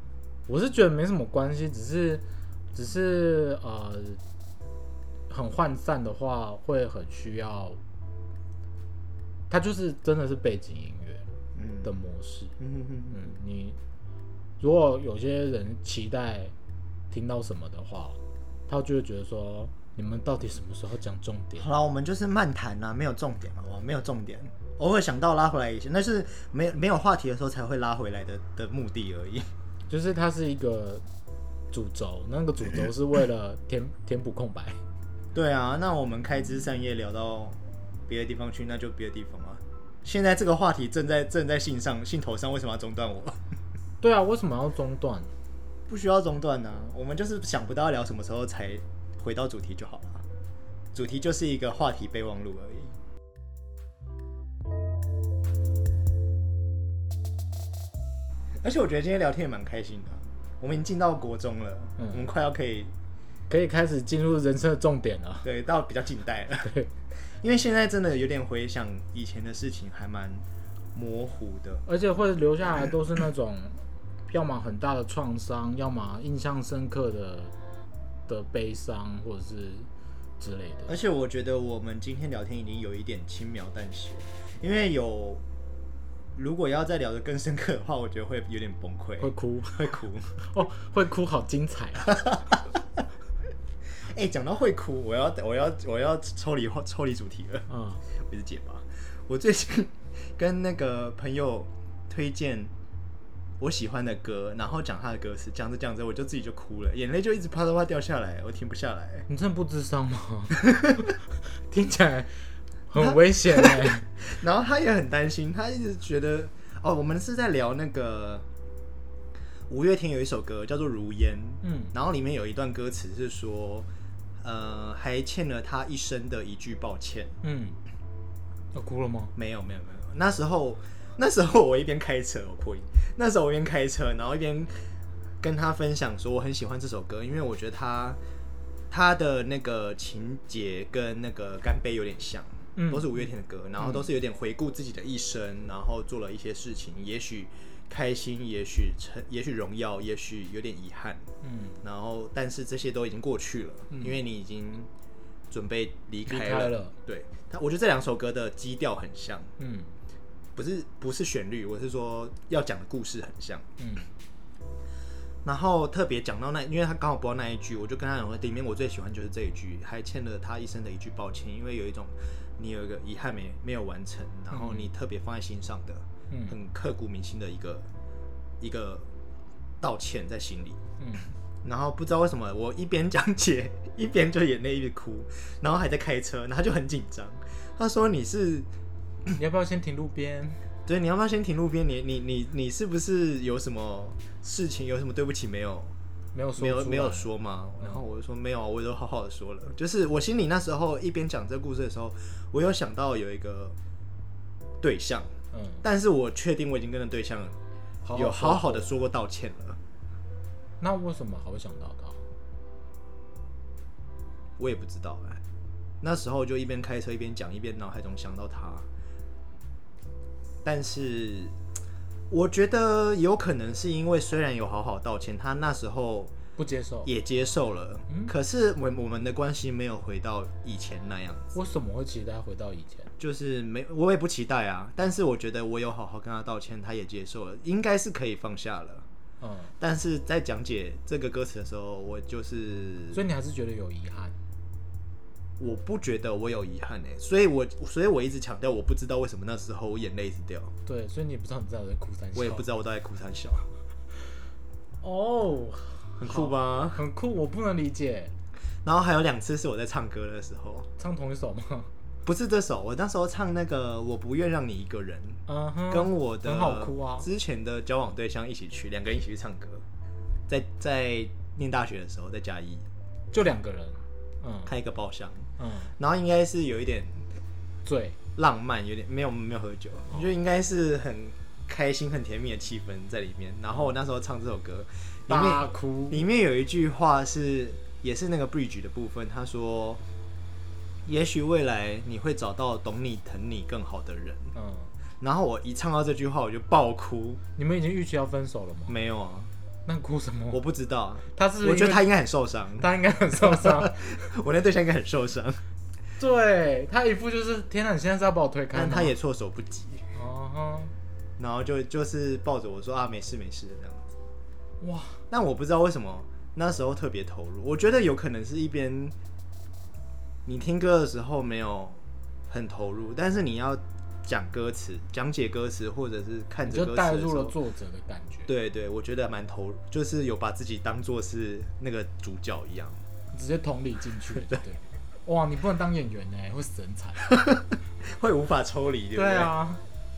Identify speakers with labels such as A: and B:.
A: 我是觉得没什么关系，只是只是呃，很涣散的话会很需要，它就是真的是背景音乐
B: 嗯
A: 的模式。
B: 嗯嗯嗯，
A: 嗯，你如果有些人期待听到什么的话，他就会觉得说，你们到底什么时候讲重点？
B: 好了，我们就是漫谈啦、没有重点嘛，我没有重点，偶尔想到拉回来一些，那是没有没有话题的时候才会拉回来的的目的而已。
A: 就是它是一个主轴，那个主轴是为了填填补空白。
B: 对啊，那我们开枝散叶聊到别的地方去，那就别的地方啊。现在这个话题正在正在信上信头上，为什么要中断我？
A: 对啊，为什么要中断？
B: 不需要中断呢、我们就是想不到要聊什么时候才回到主题就好了。啊主题就是一个话题备忘录而已。而且我觉得今天聊天也蛮开心的，啊我们已经进到国中了，
A: 嗯
B: 我们快要可以
A: 可以开始进入人生的重点了。
B: 对到比较近代了，
A: 对，
B: 因为现在真的有点回想以前的事情，还蛮模糊的。
A: 而且会留下来都是那 种，要么很大的创伤，要么印象深刻的的悲伤，或者是之类的。
B: 而且我觉得我们今天聊天已经有一点轻描淡写，因为有如果要再聊得更深刻的话，我觉得会有点崩溃，
A: 会哭
B: 会 哭。
A: 哦，会哭，好精彩啊！
B: 哎、讲到会哭，我要我要我要抽离抽离主题了，
A: 嗯，
B: 我是结巴。我最近跟那个朋友推荐我喜欢的歌，然后讲他的歌词，讲着讲着我就自己就哭了，眼泪就一直啪啦啪啦掉下来，我停不下来。
A: 你真的不智 商吗？ 听起来很危险哎、
B: 然后他也很担心，他一直觉得哦，我们是在聊那个五月天有一首歌叫做《如烟》，
A: 嗯，
B: 然后里面有一段歌词是说，呃，还欠了他一生的一句抱歉。
A: 嗯，要哭了吗？
B: 没有没有没有，那时候那时候我一边开车，我破音。那时候我一边开车，然后一边跟他分享说我很喜欢这首歌，因为我觉得他他的那个情节跟那个干杯有点像，
A: 嗯
B: 都是五月天的歌，然后都是有点回顾自己的一生，然后做了一些事情，也许开心，也许成，也许荣耀，也许有点遗憾，
A: 嗯，
B: 然后但是这些都已经过去了，
A: 嗯
B: 因为你已经准备离开
A: 离开了
B: 对他，我觉得这两首歌的基调很像，
A: 嗯
B: 不是不是旋律，我是说要讲的故事很像。
A: 嗯
B: 然后特别讲到那，因为他刚好播到那一句，我就跟他讲说，里面我最喜欢就是这一句，还欠了他一生的一句抱歉，因为有一种你有一个遗憾没没有完成，然后你特别放在心上的，
A: 嗯
B: 很刻骨铭心的一个一个道歉在心里。
A: 嗯，
B: 然后不知道为什么，我一边讲解 一边就眼泪一直哭，然后还在开车，然后他就很紧张。他说：“你是
A: 你要不要先停路边？
B: 对，你要不要先停路边？你你你你是不是有什么事情，有什么对不起没有
A: 没有说
B: 没有
A: 出
B: 没有
A: 来，
B: 说吗？
A: 嗯
B: 然后我就说没有啊，我都好好的说了。就是我心里那时候一边讲这故事的时候，我有想到有一个对象，
A: 嗯，
B: 但是我确定我已经跟那对象
A: 好
B: 有
A: 好
B: 好
A: 说
B: 好的说过道歉了，
A: 那为什么还会想到他？
B: 我也不知道哎、那时候就一边开车一边讲，一边脑海中想到他，但是我觉得有可能是因为虽然有好好道歉，他那时候
A: 不接受？
B: 也接受了，
A: 嗯
B: 可是我我们的关系没有回到以前那样。
A: 为什么会期待回到以前？
B: 就是没，我也不期待啊。但是我觉得我有好好跟他道歉，他也接受了，应该是可以放下了。
A: 嗯，
B: 但是在讲解这个歌词的时候，我就是
A: 所以你还是觉得有遗憾？
B: 我不觉得我有遗憾哎、所以我所以我一直强调，我不知道为什么那时候我眼泪一直掉，
A: 对，所以你也不知道你在在哭三笑。
B: 我也不知道我到底哭三小，
A: 哦，
B: 很酷吧？
A: 很酷，我不能理解。
B: 然后还有两次是我在唱歌的时候，
A: 唱同一首吗？
B: 不是这首，我那时候唱那个我不愿让你一个人，
A: 嗯哼，
B: 跟我的
A: 很好哭啊
B: 之前的交往对象一起去，两个人一起去唱歌，在在念大学的时候，在嘉义
A: 就两个人，嗯
B: 开一个包厢，
A: 嗯，
B: 然后应该是有一点
A: 醉，
B: 浪漫，有点没有没有喝酒，
A: 哦
B: 就应该是很开心、很甜蜜的气氛在里面。然后我那时候唱这首歌，里
A: 大
B: 面
A: 哭，
B: 里面有一句话是也是那个 bridge 的部分，他说也许未来你会找到懂你、疼你更好的人。
A: 嗯，
B: 然后我一唱到这句话，我就爆哭。
A: 你们已经预期要分手了吗？
B: 没有啊，
A: 那哭什么？
B: 我不知道，
A: 他嗯是不是
B: 我觉得
A: 因
B: 他
A: 为
B: 应该很受伤。
A: 他应该很受 伤，
B: 我那对象应该很受 伤，
A: 对他一副就是天哪，你现在是要把我推开
B: 但
A: 吗？
B: 他也措手不及，
A: 哦
B: 然后就就是抱着我说啊，没事没事的这样子。
A: 哼，哇，
B: 但我不知道为什么那时候特别投入，我觉得有可能是一边你听歌的时候没有很投入，但是你要讲歌词、讲解歌词，或者是看
A: 你
B: 着
A: 就
B: 歌
A: 带
B: 词的时
A: 入了
B: 候，
A: 作者的感觉，
B: 对对，我觉得蛮投入，就是有把自己当做是那个主角 一样。
A: 直接同理进 去，对。哇，你不能当演员呢，会死人惨。
B: 会无法抽离，对不对？
A: 对啊，